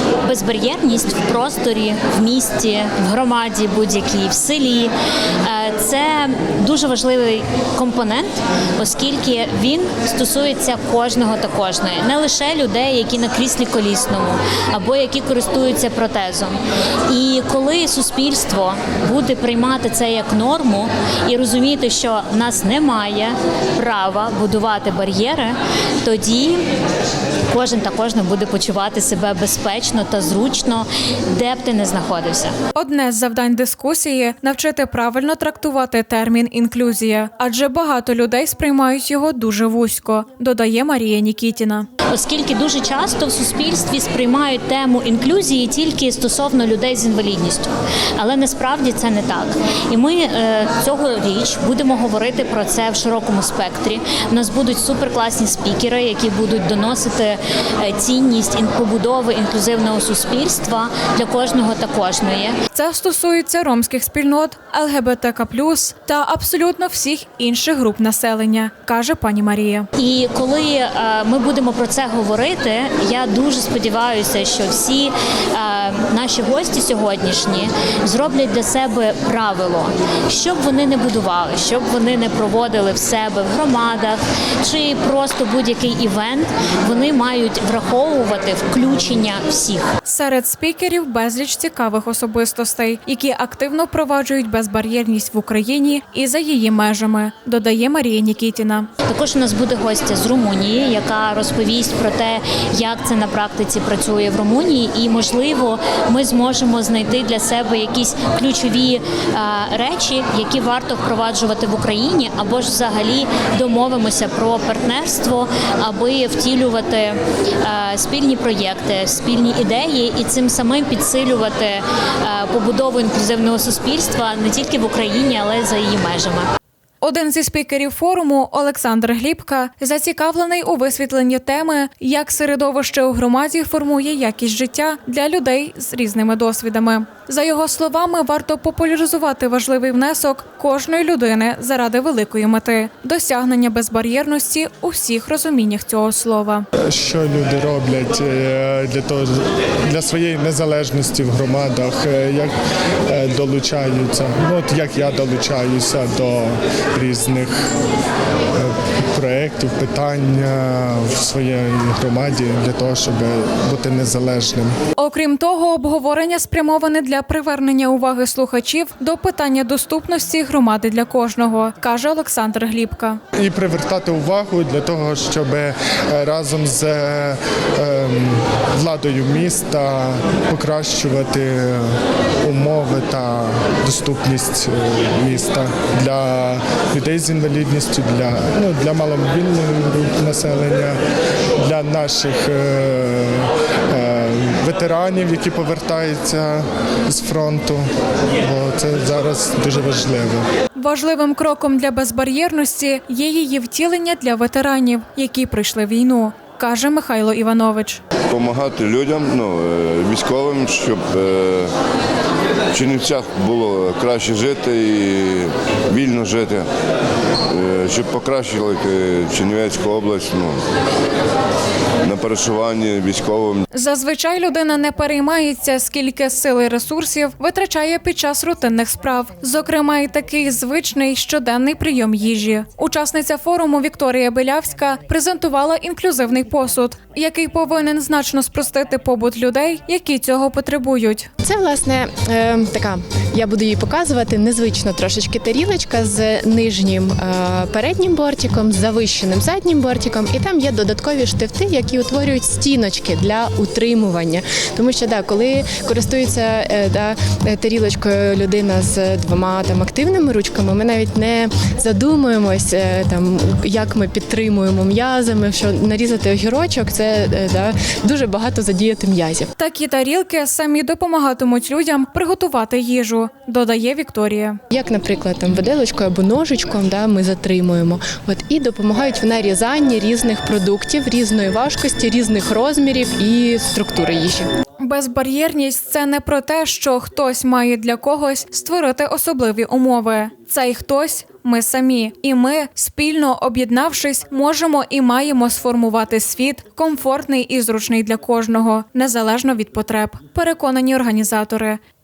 Безбар'єрність в просторі, в місті, в громаді будь-якій, в селі е, це дуже важливий компонент, оскільки він стосується кожного та кожної, не лише людей, які на кріслі колісному або які користуються протезом. І коли суспільство буде приймати це як норму і розуміти, що в нас немає права будувати бар'єри, тоді кожен та кожна буде почувати себе безпечно та зручно, де б ти не знаходився. Одне з завдань дискусії навчити правильно трактувати термін інклюзія, адже багато людей сприймають його дуже вузько, додає Марія Нікітіна. Оскільки дуже часто в суспільстві сприймають тему інклюзії тільки стосовно людей з інвалідністю, але насправді це не так. І ми е, цьогоріч будемо говорити про це в широкому спектрі. У нас будуть суперкласні спікери, які будуть доносити е, цінність ін- побудови інклюзивного суспільства для кожного та кожної. Це стосується ромських спільнот, ЛГБТК та абсолютно всіх інших груп населення, каже пані Марія. І коли е, ми будемо про це говорити, я дуже сподіваюся, що всі е, наші гості сьогоднішні зроблять для себе правило, щоб вони не будували, щоб вони не проводили в себе в громадах чи просто будь-який івент. Вони мають враховувати включення всіх. Серед спікерів безліч цікавих особистостей, які активно впроваджують безбар'єрність в Україні і за її межами, додає Марія Нікітіна. Також у нас буде гостя з Румунії, яка розповість про те, як це на практиці працює в Румунії, і можливо, ми зможемо знайти для себе якісь ключові е, речі, які варто впроваджувати в Україні, або ж взагалі домовимося про партнерство, аби втілювати е, спільні проєкти, спільні ідеї, і цим самим підсилювати е, побудову інклюзивного суспільства не тільки в Україні, але й за її межами. Один зі спікерів форуму Олександр Глібка зацікавлений у висвітленні теми, як середовище у громаді формує якість життя для людей з різними досвідами. За його словами, варто популяризувати важливий внесок кожної людини заради великої мети досягнення безбар'єрності у всіх розуміннях цього слова. що люди роблять е, для того для своєї незалежності в громадах, е, як е, долучаються. Ну от як я долучаюся до різних е, проєктів, питань е, в своїй громаді для того, щоб бути незалежним. Окрім того, обговорення спрямоване для привернення уваги слухачів до питання доступності громади для кожного, каже Олександр Глібка. І привертати увагу для того, щоб е, разом з е, ем, владою міста покращувати умови та доступність міста для людей з інвалідністю, для, ну, для маломобільних груп населення, для наших е, е, ветеранів, які повертаються з фронту. Бо це зараз дуже важливо. Важливим кроком для безбар'єрності є її втілення для ветеранів, які пройшли війну, каже Михайло Іванович. допомагати людям, ну, е, військовим, щоб е, в Чернівцях було краще жити і вільно жити, щоб покращили е, Чернівецьку область ну, на пересуванні військовим. Зазвичай людина не переймається, скільки сил і ресурсів витрачає під час рутинних справ, зокрема, і такий звичний щоденний прийом їжі. Учасниця форуму Вікторія Белявська презентувала інклюзивний посуд, який повинен значно спростити побут людей, які цього потребують. Це власне е, така, я буду її показувати, незвично трошечки тарілочка з нижнім е, переднім бортиком, з завищеним заднім бортиком, і там є додаткові штифти, які утворюють стіночки для утримування. Тому що да, коли користується е, да, е, тарілочкою людина з двома там активними ручками, ми навіть не задумуємось е, там, як ми підтримуємо м'язами, що нарізати огірочок це е, да, дуже багато задіяти м'язів. Такі тарілки самі допомагатимуть людям приготувати їжу, додає Вікторія. Як, наприклад, там виделочкою або ножичком, да, ми затримуємо. От і допомагають в нарізанні різних продуктів різної важкості, різних розмірів і структури їжі. Безбар'єрність це не про те, що хтось має для когось створити особливі умови. Цей хтось ми самі, і ми, спільно об'єднавшись, можемо і маємо сформувати світ комфортний і зручний для кожного, незалежно від потреб. Переконані організатори.